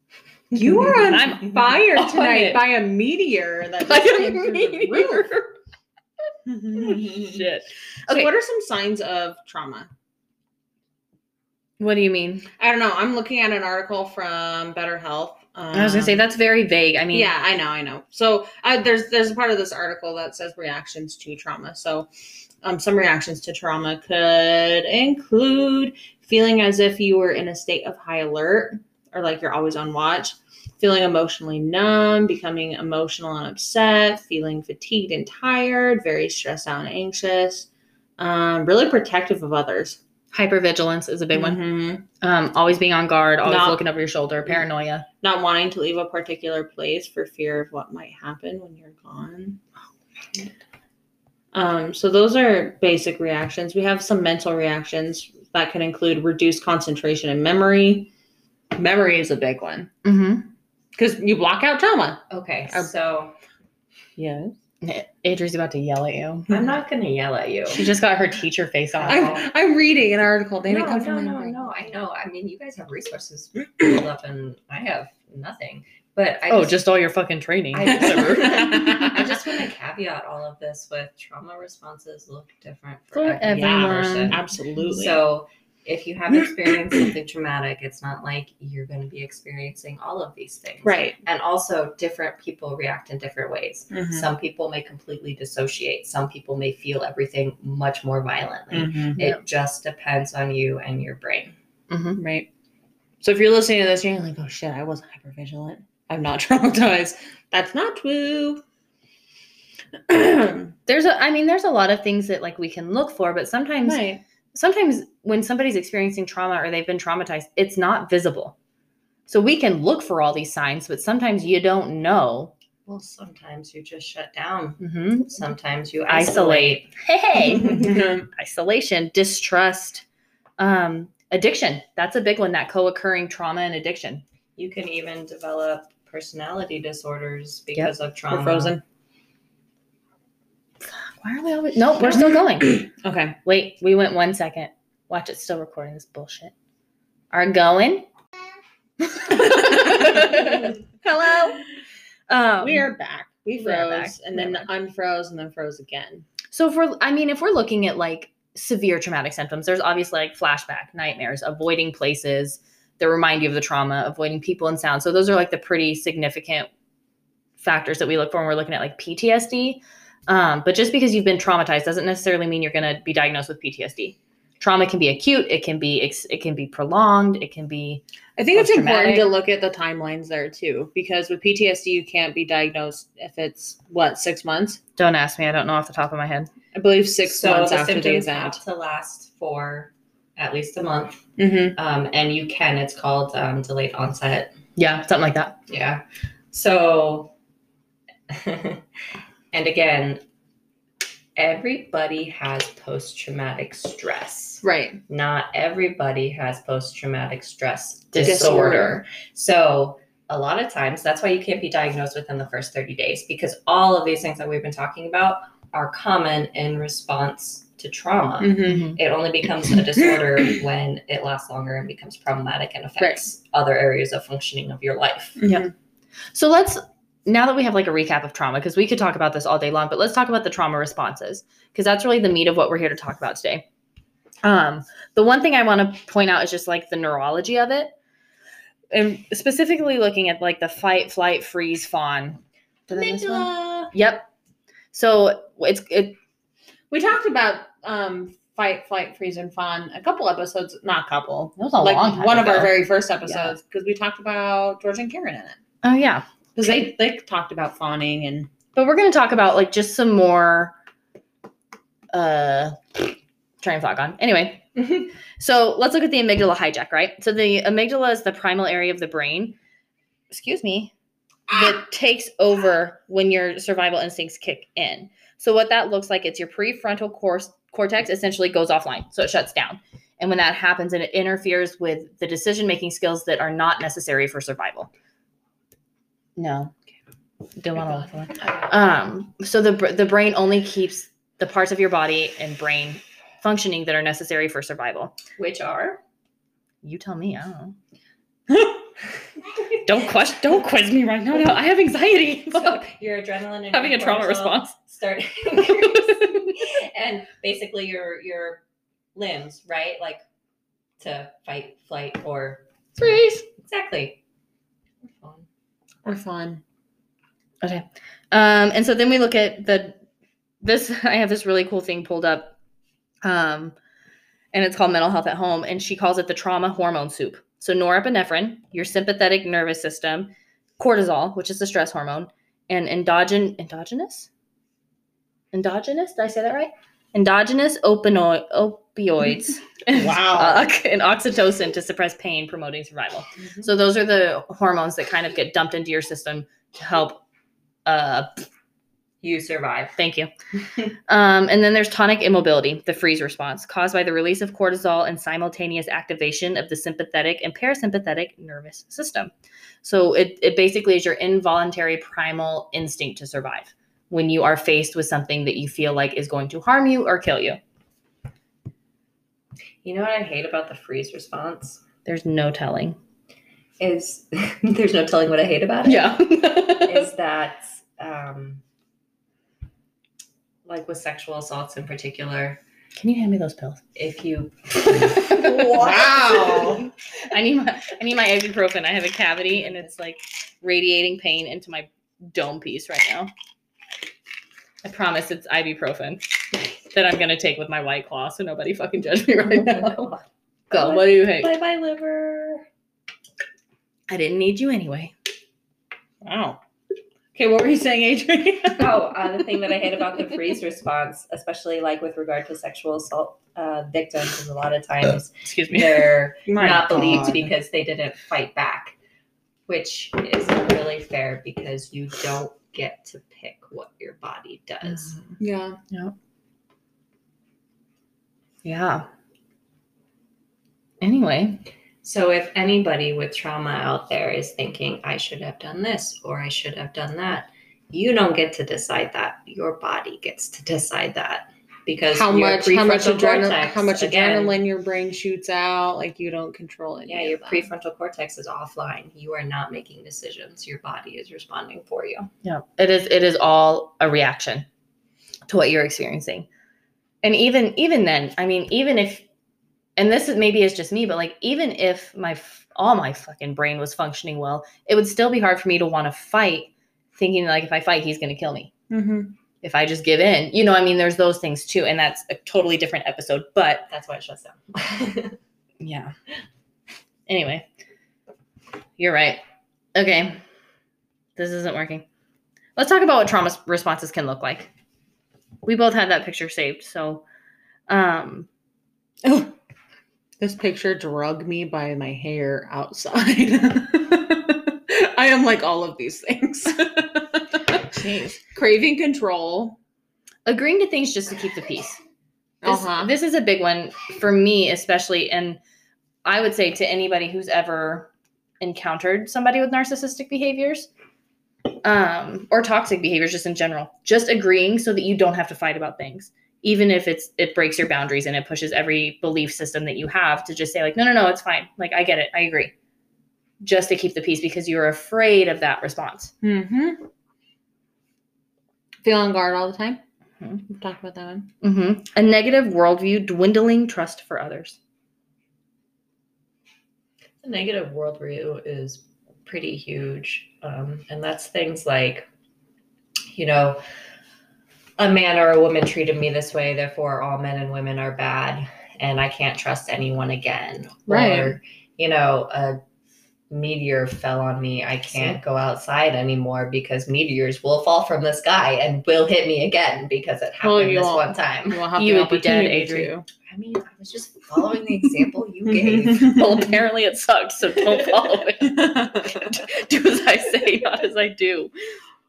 You are on I'm fire on tonight it. by a meteor that By just a came through the meteor. roof. Shit. So Okay. what are some signs of trauma? What do you mean? I don't know. I'm looking at an article from Better Health. Um, I was gonna say that's very vague. I mean, yeah, I know, I know. So uh, there's there's a part of this article that says reactions to trauma. So um, some reactions to trauma could include feeling as if you were in a state of high alert or like you're always on watch, feeling emotionally numb, becoming emotional and upset, feeling fatigued and tired, very stressed out and anxious, um, really protective of others. hypervigilance is a big one. Mhm. Mm-hmm. Um, always being on guard, always Not- looking over your shoulder, paranoia. not wanting to leave a particular place for fear of what might happen when you're gone. Um, so those are basic reactions. We have some mental reactions that can include reduced concentration and memory. Memory is a big one Mm-hmm. because you block out trauma. Okay, Or- so Yes. Adri's about to yell at you. I'm not going to yell at you. She just got her teacher face off. I'm, I'm reading an article. They no, didn't come no, from no, memory. no. I know. I mean, you guys have resources built up, and I have nothing. But I oh, just, just all your fucking training. I just- Whatever. I just want to caveat all of this with trauma responses look different for, For every everyone. person. Absolutely. So if you have experienced something traumatic, it's not like you're going to be experiencing all of these things. right. And also, different people react in different ways. Mm-hmm. Mm-hmm. Some people may completely dissociate. Some people may feel everything much more violently. Mm-hmm. It Mm-hmm. Yep. just depends on you and your brain. Mm-hmm. Right. So if you're listening to this, you're like, oh shit, I wasn't hypervigilant. I'm not traumatized. That's not true. right. there's a, I mean, there's a lot of things that like we can look for, but sometimes, sometimes when somebody's experiencing trauma or they've been traumatized, it's not visible. So we can look for all these signs, but sometimes you don't know Well, sometimes you just shut down. Mm-hmm. Sometimes you isolate. Isolate. Hey, Mhm. isolation, distrust, um, addiction. That's a big one. That co-occurring trauma and addiction. You can even develop personality disorders because of trauma. We're frozen. Why are we always? No, we're still going. Okay. Wait, we went one second. Watch it's still recording this bullshit. Are going? Hello. Um, we are back. We We are back. froze and then Never unfroze and then froze again. So if we're, I mean, if we're looking at like severe traumatic symptoms, there's obviously like flashback, nightmares, avoiding places that remind you of the trauma, avoiding people and sound. So those are like the pretty significant factors that we look for when we're looking at like PTSD. Um, but just because you've been traumatized doesn't necessarily mean you're going to be diagnosed with PTSD. Trauma can be acute. It can be ex- it can be prolonged. It can be I think it's Post-traumatic. important to look at the timelines there too, because with PTSD you can't be diagnosed if it's what six months. don't ask me. I don't know off the top of my head. I believe six so months the after the symptoms event. have to last for at least a month. Mm-hmm. Um, and you can, it's called um, delayed onset Yeah, something like that. Yeah. So, and again, everybody has post traumatic stress. Right. Not everybody has post traumatic stress Disorder. disorder. So, a lot of times, that's why you can't be diagnosed within the first 30 days because all of these things that we've been talking about are common in response to trauma. Mm-hmm. It only becomes a disorder when it lasts longer and becomes problematic and affects other areas of functioning of your life. Yeah. So let's now that we have like a recap of trauma, because we could talk about this all day long, but let's talk about the trauma responses because that's really the meat of what we're here to talk about today. Um, the one thing I want to point out is just like the neurology of it, and specifically looking at like the fight, flight, freeze, fawn. Did I miss one? Yep. So it's it. We talked about um, fight, flight, freeze, and fawn a couple episodes, not a couple, That was a like long time one of our ago. very first episodes because we talked about George and Karen in it Oh yeah. because they they talked about fawning and but we're going to talk about like just some more uh train of thought gone anyway so let's look at the amygdala hijack right so the amygdala is the primal area of the brain excuse me that takes over when your survival instincts kick in so what that looks like it's your prefrontal course, cortex essentially goes offline so it shuts down and when that happens and it interferes with the decision making skills that are not necessary for survival no don't want to look for it. Um, so the br- the brain only keeps the parts of your body and brain functioning that are necessary for survival. Which are? You tell me. I don't know. Don't question. Don't quiz me right now. No, I have anxiety. So your adrenaline and Having your a trauma cortisol response. start and basically your your limbs, right? Like to fight, flight, or Freeze. exactly. or fawn. Okay. Um, and so then we look at the this I have this really cool thing pulled up. Um, and it's called mental health at home, and she calls it the trauma hormone soup. So norepinephrine, your sympathetic nervous system, cortisol, which is the stress hormone, and endogen endogenous? Endogenous? Did I say that right? Endogenous opino- opioids. Wow. Fuck. and oxytocin to suppress pain, promoting survival. So those are the hormones that kind of get dumped into your system to help. Uh, You survive. thank you. um, and then there's tonic immobility, the freeze response caused by the release of cortisol and simultaneous activation of the sympathetic and parasympathetic nervous system. So it it basically is your involuntary primal instinct to survive when you are faced with something that you feel like is going to harm you or kill you. You know what I hate about the freeze response There's no telling. is there's no telling what I hate about it. Yeah. is that um, like with sexual assaults in particular, Can you hand me those pills? if you Wow. I need my I need my ibuprofen. I have a cavity and it's like radiating pain into my dome piece right now. I promise it's ibuprofen that I'm gonna take with my white claw, so nobody fucking judge me right now. Go. What do you hate? Bye bye liver. I didn't need you anyway. Wow. Okay, what were you saying, Adrian? Oh, uh, the thing that I hate about the freeze response, especially like with regard to sexual assault uh, victims, is a lot of times Excuse me. they're My not God. believed because they didn't fight back, which is not really fair because you don't get to pick what your body does. Mm-hmm. Yeah. Yeah. Anyway, So if anybody with trauma out there is thinking, I should have done this or I should have done that, you don't get to decide that. Your body gets to decide that because How your much? How much prefrontal adrenaline? cortex, How much again, adrenaline your brain shoots out? Like you don't control it. Yeah, your prefrontal cortex is offline. You are not making decisions. Your body is responding for you. yeah, it is it is all a reaction to what you're experiencing. And even even then, I mean, even if and this is maybe is just me, but like even if my f- all my fucking brain was functioning well, it would still be hard for me to want to fight thinking like if I fight he's going to kill me. hmm If I just give in, you know, I mean, there's those things too and that's a totally different episode, but That's why it shuts down. Yeah. Anyway, you're right. Okay. This isn't working. Let's talk about what trauma s- responses can look like. We both had that picture saved. So, um, This picture drug me by my hair outside. I am like all of these things. Craving control. agreeing to things just to keep the peace. This, Uh-huh. this is a big one for me, especially. And I would say to anybody who's ever encountered somebody with narcissistic behaviors um, or toxic behaviors, just in general, just agreeing so that you don't have to fight about things. Even if it's it breaks your boundaries and it pushes every belief system that you have to just say like no no no it's fine like I get it I agree, just to keep the peace because you're afraid of that response. hmm Feel on guard all the time. Mhm. We've talked about that one. Mm-hmm. A negative worldview, dwindling trust for others. The negative worldview is pretty huge. Um, and that's things like, you know, a man or a woman treated me this way, therefore all men and women are bad, and I can't trust anyone again. Right. Or, you know, a meteor fell on me. I can't go outside anymore because meteors will fall from the sky and will hit me again because it Well, happened Oh, you this all- one time. We'll have You the would be dead, opportunity Adri. I mean, I was just following the example you gave. Well, to. apparently it sucks, so don't follow it. do as I say, not as I do.